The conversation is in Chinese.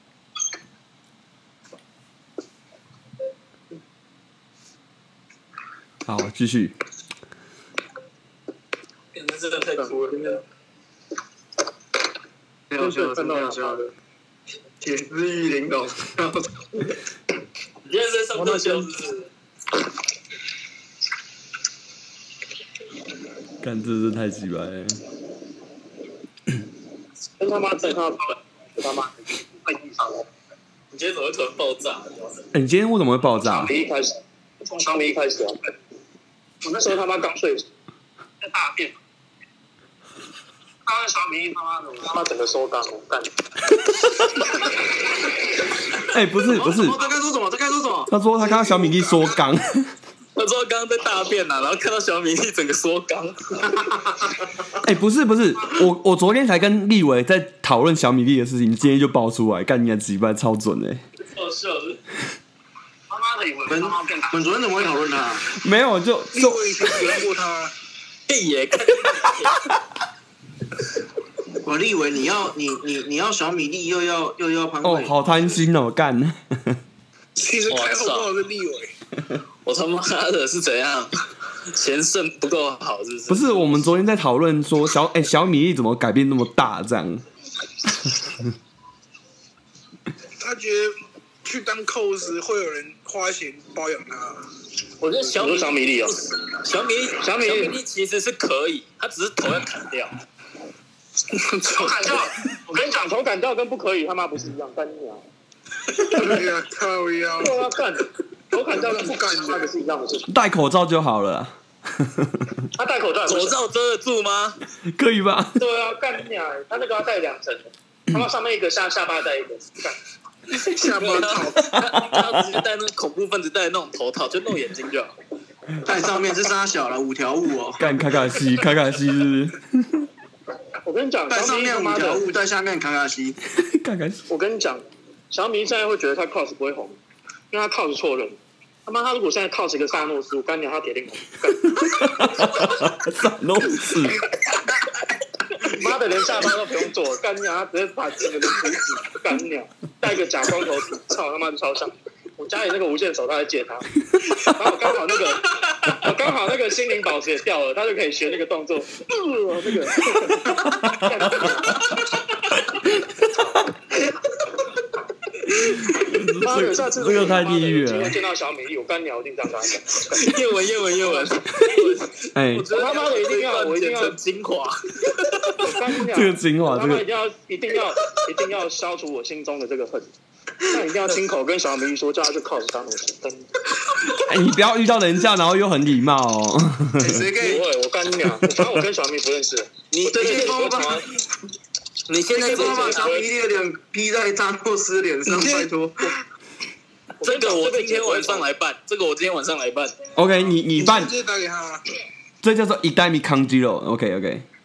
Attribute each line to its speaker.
Speaker 1: 好，继续。
Speaker 2: 真的真的太酷了。
Speaker 3: 太好
Speaker 4: 真
Speaker 3: 笑了，
Speaker 4: 是
Speaker 3: 真
Speaker 4: 看到
Speaker 3: 的太好
Speaker 4: 他
Speaker 3: 笑
Speaker 4: 妈
Speaker 3: 了，
Speaker 4: 的。
Speaker 3: 铁丝玉哦玲珑，
Speaker 2: 你现在在上特效是不是？
Speaker 1: 干，这是太鸡巴了。
Speaker 4: 跟他妈真他妈的，跟他妈太异常了。
Speaker 2: 你今天怎么会突然爆炸？
Speaker 1: 哎、你今天为什么会爆炸
Speaker 4: 小？明一开始，从小明一开始啊，我那时候他妈刚睡醒，在大便。刚刚小明他妈的，我他妈整个收档，我干。
Speaker 1: 哎、不是不是，
Speaker 3: 哦他刚说什么？他刚说什么？
Speaker 1: 他说他看到小米粒缩肛，
Speaker 2: 他说刚刚在大便呐、然后看到小米一整个缩肛。
Speaker 1: 哎、不是不是，我我昨天才跟立伟在讨论小米粒的事情，今天就爆出来，干你的鸡巴超准哎、
Speaker 2: 好笑的，
Speaker 4: 他妈的，以为
Speaker 3: 我们
Speaker 4: 他妈变大
Speaker 3: 我们昨天怎么会讨论他、啊？
Speaker 1: 没有就
Speaker 5: 立伟以前喜欢过他，
Speaker 2: 屁耶！看
Speaker 3: 我立伟，你要你你你要小米粒，又要又要潘
Speaker 1: 哦
Speaker 3: 玮，，
Speaker 1: 好贪心哦，干。
Speaker 5: 其实开后道是立伟，
Speaker 2: 我他妈的是怎样？钱剩不够好是不是？
Speaker 1: 不是，我们昨天在讨论说小哎、小米粒怎么改变那么大这样，
Speaker 5: 他觉得去当 cos 会有人花钱包养他，
Speaker 2: 我觉得小
Speaker 4: 你
Speaker 2: 米
Speaker 4: 说小米粒啊
Speaker 2: 小米
Speaker 4: 小米
Speaker 2: 小米粒其实是可以，他只是头要砍掉。
Speaker 4: 头砍掉，我跟你讲，头砍掉跟不可以他妈不是一样，干你啊！
Speaker 5: 对啊，靠腰，
Speaker 4: 对啊，干，头砍掉跟不干他妈的是一样的事情。
Speaker 1: 戴口罩就好了 啊，
Speaker 4: 他戴口罩也不行，
Speaker 2: 口罩遮得住吗？
Speaker 1: 可以吧？
Speaker 4: 对啊，干你啊！他那个要戴两层，他妈上面一个下下巴戴一个，干。
Speaker 5: 下巴套，
Speaker 2: 他要直接戴那个恐怖分子戴的那种头套，就露眼睛就好。
Speaker 3: 在上面是沙小了，五条悟哦，
Speaker 1: 干卡卡西，卡卡西是
Speaker 4: 我跟你讲，
Speaker 3: 在
Speaker 4: 小
Speaker 3: 上
Speaker 4: 米
Speaker 3: 面
Speaker 4: 他
Speaker 3: 五
Speaker 4: 妈
Speaker 3: 条
Speaker 4: 的，
Speaker 3: 悟，在下面卡卡 西。
Speaker 1: 不是？ 卡卡西，
Speaker 4: 我跟你讲，小米现在会觉得他 cos 不会红，因为他 cos 错人。他妈，他如果现在 cos 一个萨诺斯，我干你，他铁定红。
Speaker 1: 傻弄死！
Speaker 4: 妈的，连下巴都不用做，干你，他直接把整个鼻子干你，戴个假光头，操他妈的超像。我家里那个无线手他还借他，然后我刚好那个，我刚好那个心灵宝石也掉了，他就可以学那个动作，呃、那个。妈的，下次
Speaker 1: 这个太地狱
Speaker 4: 今
Speaker 1: 了
Speaker 4: 天。见到小米粒，我干鸟一定这样跟他讲。
Speaker 2: 叶文，叶文，叶文，
Speaker 1: 哎、
Speaker 2: 我觉得
Speaker 4: 我他妈的一定要
Speaker 2: 这段
Speaker 4: 我一定
Speaker 2: 剪
Speaker 4: 要
Speaker 2: 成精华。
Speaker 4: 我干鸟，
Speaker 1: 这个精华，
Speaker 4: 他
Speaker 1: 这
Speaker 4: 们
Speaker 1: 个
Speaker 4: 一定要一定要一定要消除我心中的这个恨。那一定要亲口跟小米粒说，叫他去 cos 当我是真的。
Speaker 1: 哎、你不要遇到人家，然后又很礼貌哦。
Speaker 3: 哎谁可
Speaker 4: 不
Speaker 3: 以？
Speaker 4: 会，我干鸟，反正我跟小米不认识。
Speaker 2: 你
Speaker 4: 对对
Speaker 3: 你
Speaker 4: 对，
Speaker 3: 帮
Speaker 4: 我
Speaker 3: 我
Speaker 4: 从
Speaker 3: 把
Speaker 4: 来
Speaker 2: 你现在
Speaker 3: 你
Speaker 2: 这
Speaker 3: 帮我把
Speaker 2: 个
Speaker 3: 小米粒的脸 P 在扎诺斯脸上，拜托。
Speaker 2: 这个我今天晚上来办，这个我今天晚上来办。
Speaker 1: OK，你你办
Speaker 5: 直，接打给他，
Speaker 1: 这叫做一代米康基肉。OK OK，